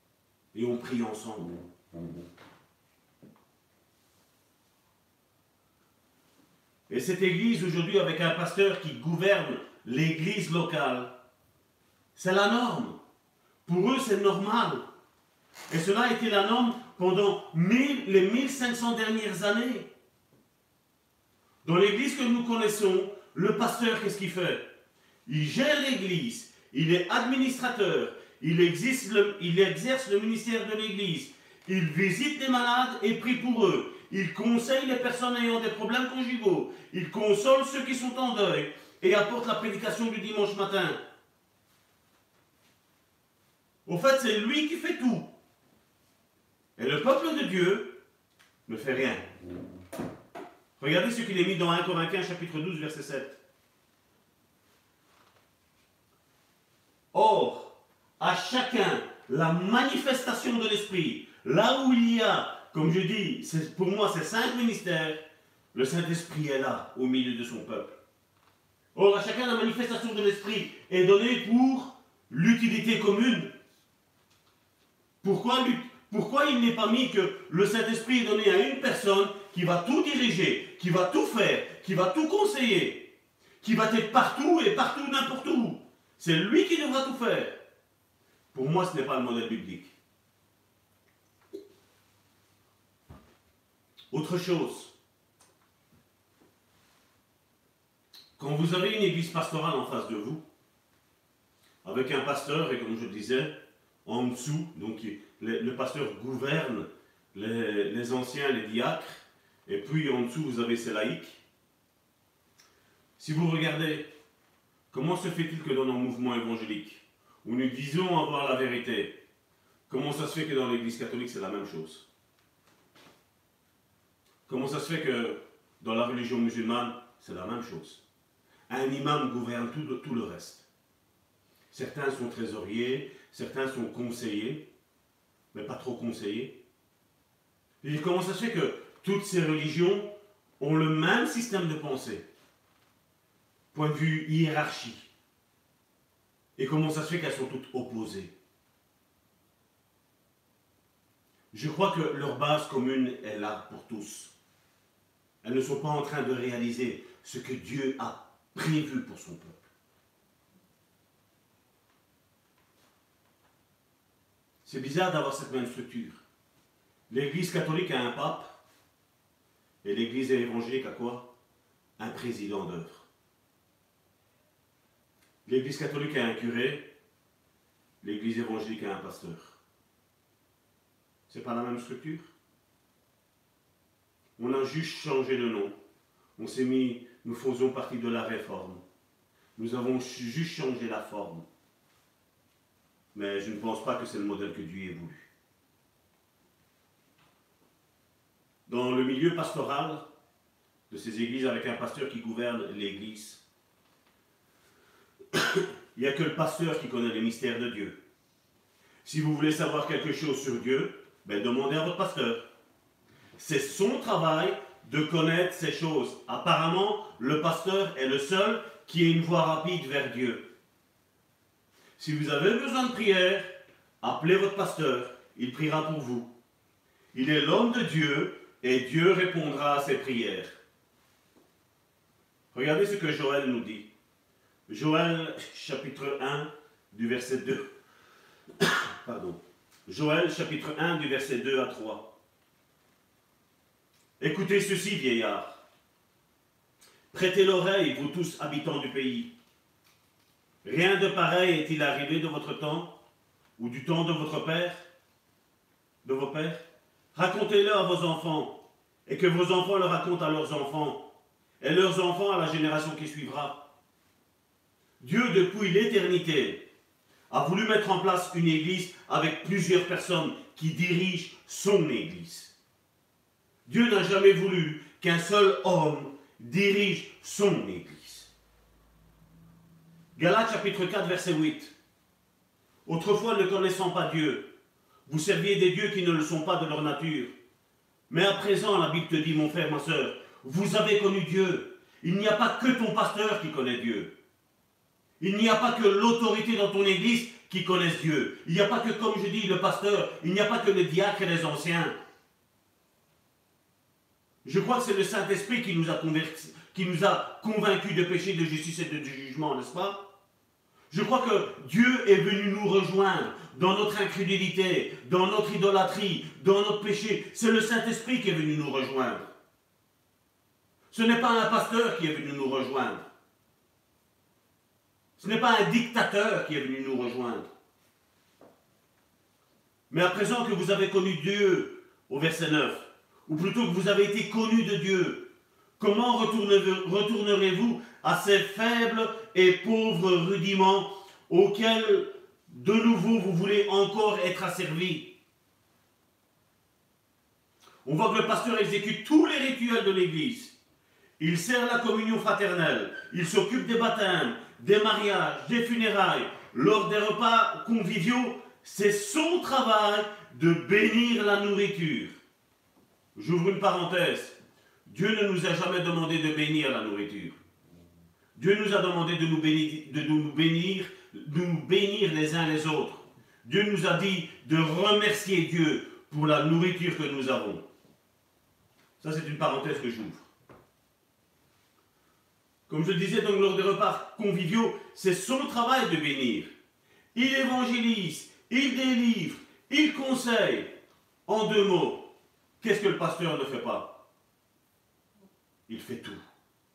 Et on prie ensemble. Et cette église aujourd'hui, avec un pasteur qui gouverne l'église locale, c'est la norme. Pour eux, c'est normal. Et cela a été la norme pendant les 1500 dernières années. Dans l'église que nous connaissons, le pasteur, qu'est-ce qu'il fait? Il gère l'église, il est administrateur, il, il exerce le ministère de l'église, il visite les malades et prie pour eux, il conseille les personnes ayant des problèmes conjugaux, il console ceux qui sont en deuil et apporte la prédication du dimanche matin. Au fait, c'est lui qui fait tout. Et le peuple de Dieu ne fait rien. Regardez ce qu'il est mis dans 1 Corinthiens chapitre 12 verset 7. Or, à chacun la manifestation de l'Esprit, là où il y a, comme je dis, pour moi c'est cinq ministères, le Saint-Esprit est là, au milieu de son peuple. Or, à chacun la manifestation de l'Esprit est donnée pour l'utilité commune. Pourquoi pourquoi il n'est pas mis que le Saint-Esprit est donné à une personne qui va tout diriger, qui va tout faire, qui va tout conseiller, qui va être partout et partout n'importe où? C'est lui qui devra tout faire. Pour moi, ce n'est pas le modèle biblique. Autre chose. Quand vous avez une église pastorale en face de vous, avec un pasteur, et comme je disais, en dessous, donc le, pasteur gouverne les, anciens, les diacres, et puis en dessous, vous avez ces laïcs. Si vous regardez, comment se fait-il que dans nos mouvements évangéliques, où nous disons avoir la vérité, comment ça se fait que dans l'Église catholique, c'est la même chose? Comment ça se fait que dans la religion musulmane, c'est la même chose? Un imam gouverne tout, tout le reste. Certains sont trésoriers, certains sont conseillers, mais pas trop conseillés. Et comment ça se fait que toutes ces religions ont le même système de pensée? Point de vue hiérarchie. Et comment ça se fait qu'elles sont toutes opposées? Je crois que leur base commune est là pour tous. Elles ne sont pas en train de réaliser ce que Dieu a prévu pour son peuple. C'est bizarre d'avoir cette même structure. L'Église catholique a un pape et l'Église évangélique a quoi? Un président d'œuvre. L'Église catholique a un curé, l'Église évangélique a un pasteur. C'est pas la même structure? On a juste changé de nom. On s'est mis, nous faisons partie de la réforme. Nous avons juste changé la forme mais je ne pense pas que c'est le modèle que Dieu ait voulu. Dans le milieu pastoral de ces églises avec un pasteur qui gouverne l'église, il n'y a que le pasteur qui connaît les mystères de Dieu. Si vous voulez savoir quelque chose sur Dieu, ben demandez à votre pasteur. C'est son travail de connaître ces choses. Apparemment, le pasteur est le seul qui ait une voie rapide vers Dieu. Si vous avez besoin de prière, appelez votre pasteur, il priera pour vous. Il est l'homme de Dieu et Dieu répondra à ses prières. Regardez ce que Joël nous dit. Joël chapitre 1 du verset 2. Pardon. Joël chapitre 1 du verset 2 à 3. Écoutez ceci, vieillard. Prêtez l'oreille, vous tous habitants du pays. Rien de pareil est-il arrivé de votre temps ou du temps de votre père, de vos pères? Racontez-le à vos enfants et que vos enfants le racontent à leurs enfants et leurs enfants à la génération qui suivra. Dieu, depuis l'éternité, a voulu mettre en place une église avec plusieurs personnes qui dirigent son église. Dieu n'a jamais voulu qu'un seul homme dirige son église. Galates chapitre 4, verset 8. Autrefois, ne connaissant pas Dieu, vous serviez des dieux qui ne le sont pas de leur nature. Mais à présent, la Bible te dit, mon frère, ma soeur, vous avez connu Dieu. Il n'y a pas que ton pasteur qui connaît Dieu. Il n'y a pas que l'autorité dans ton église qui connaisse Dieu. Il n'y a pas que, comme je dis, le pasteur. Il n'y a pas que les diacres et les anciens. Je crois que c'est le Saint-Esprit qui nous a qui nous a convaincus de péché, de justice et de jugement, n'est-ce pas? Je crois que Dieu est venu nous rejoindre dans notre incrédulité, dans notre idolâtrie, dans notre péché. C'est le Saint-Esprit qui est venu nous rejoindre. Ce n'est pas un pasteur qui est venu nous rejoindre. Ce n'est pas un dictateur qui est venu nous rejoindre. Mais à présent que vous avez connu Dieu, au verset 9, ou plutôt que vous avez été connu de Dieu, comment retournerez-vous à ces faibles et pauvres rudiments auxquels de nouveau vous voulez encore être asservis. On voit que le pasteur exécute tous les rituels de l'Église. Il sert la communion fraternelle, il s'occupe des baptêmes, des mariages, des funérailles, lors des repas conviviaux. C'est son travail de bénir la nourriture. J'ouvre une parenthèse. Dieu ne nous a jamais demandé de bénir la nourriture. Dieu nous a demandé de nous bénir, de nous bénir, les uns les autres. Dieu nous a dit de remercier Dieu pour la nourriture que nous avons. Ça, c'est une parenthèse que j'ouvre. Comme je disais donc lors des repas conviviaux, c'est son travail de bénir. Il évangélise, il délivre, il conseille. En deux mots, qu'est-ce que le pasteur ne fait pas? Il fait tout.